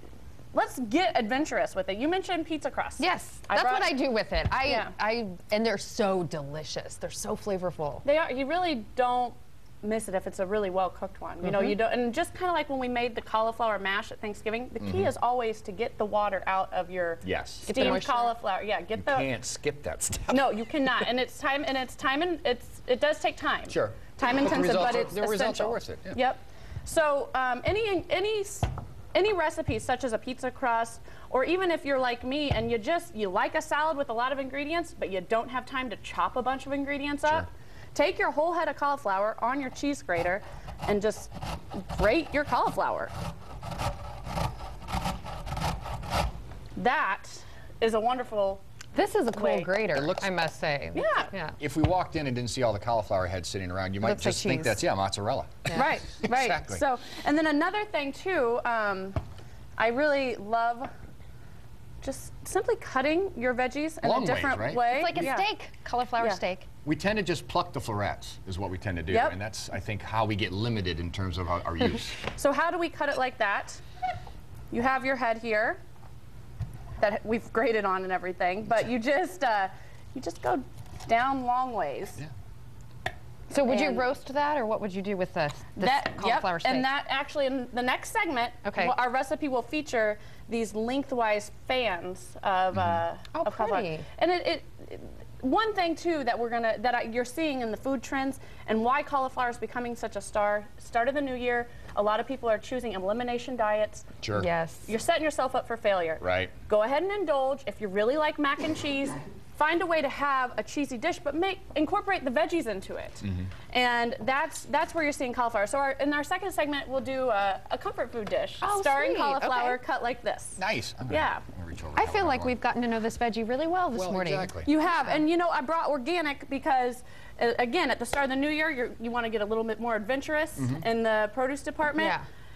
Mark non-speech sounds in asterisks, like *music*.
let's get adventurous with it. You mentioned pizza crust. Yes, I that's what I do with it. I, Yeah. I, and they're so delicious. They're so flavorful. They are. You really don't miss it if it's a really well cooked one. You know, Mm-hmm. you don't. And just kind of like when we made the cauliflower mash at Thanksgiving, the key is always to get the water out of your. Yes. The steamed cauliflower. Yeah, get You the. can't skip that step. No, you cannot, and it's time, and it's time, and it's it does take time. Sure. Time intensive, results but are- it's the results are essential. worth it, yeah. Yep. So um, any any any recipes such as a pizza crust, or even if you're like me and you just you like a salad with a lot of ingredients, but you don't have time to chop a bunch of ingredients up, take your whole head of cauliflower on your cheese grater, and just grate your cauliflower. That is a wonderful. This is a cool Wait. grater, It looks- I must say. Yeah. Yeah. If we walked in and didn't see all the cauliflower heads sitting around, you might Looks like just think that's, yeah, mozzarella. Right, right. *laughs* Exactly. So, and then another thing too, um, I really love just simply cutting your veggies in Long a ways, different right? way. It's like a Yeah. steak, cauliflower Yeah. steak. We tend to just pluck the florets, is what we tend to do. Yep. And that's, I think, how we get limited in terms of our, our *laughs* use. So how do we cut it like that? You have your head here that we've graded on and everything, but you just uh, you just go down long ways. Yeah. So would you roast that, or what would you do with the, the That cauliflower yep, steak? and that actually in the next segment, Okay. our recipe will feature these lengthwise fans of, uh, Oh, of cauliflower. pretty. And it, it, it- one thing too that we're gonna that I, you're seeing in the food trends and why cauliflower is becoming such a star. Start of the new year, a lot of people are choosing elimination diets. Sure. yes. You're setting yourself up for failure. Right. Go ahead and indulge. If you really like mac and cheese, find a way to have a cheesy dish, but make incorporate the veggies into it. Mm-hmm. And that's that's where you're seeing cauliflower. So our, in our second segment, we'll do a, a comfort food dish Oh, starring sweet. cauliflower Okay. cut like this. Nice. I'm gonna, Yeah. I'm gonna reach over I feel like one. we've gotten to know this veggie really well this Well, morning. exactly. You have, and you know, I brought organic because, uh, again, at the start of the new year, you're, you want to get a little bit more adventurous in the produce department. Yeah.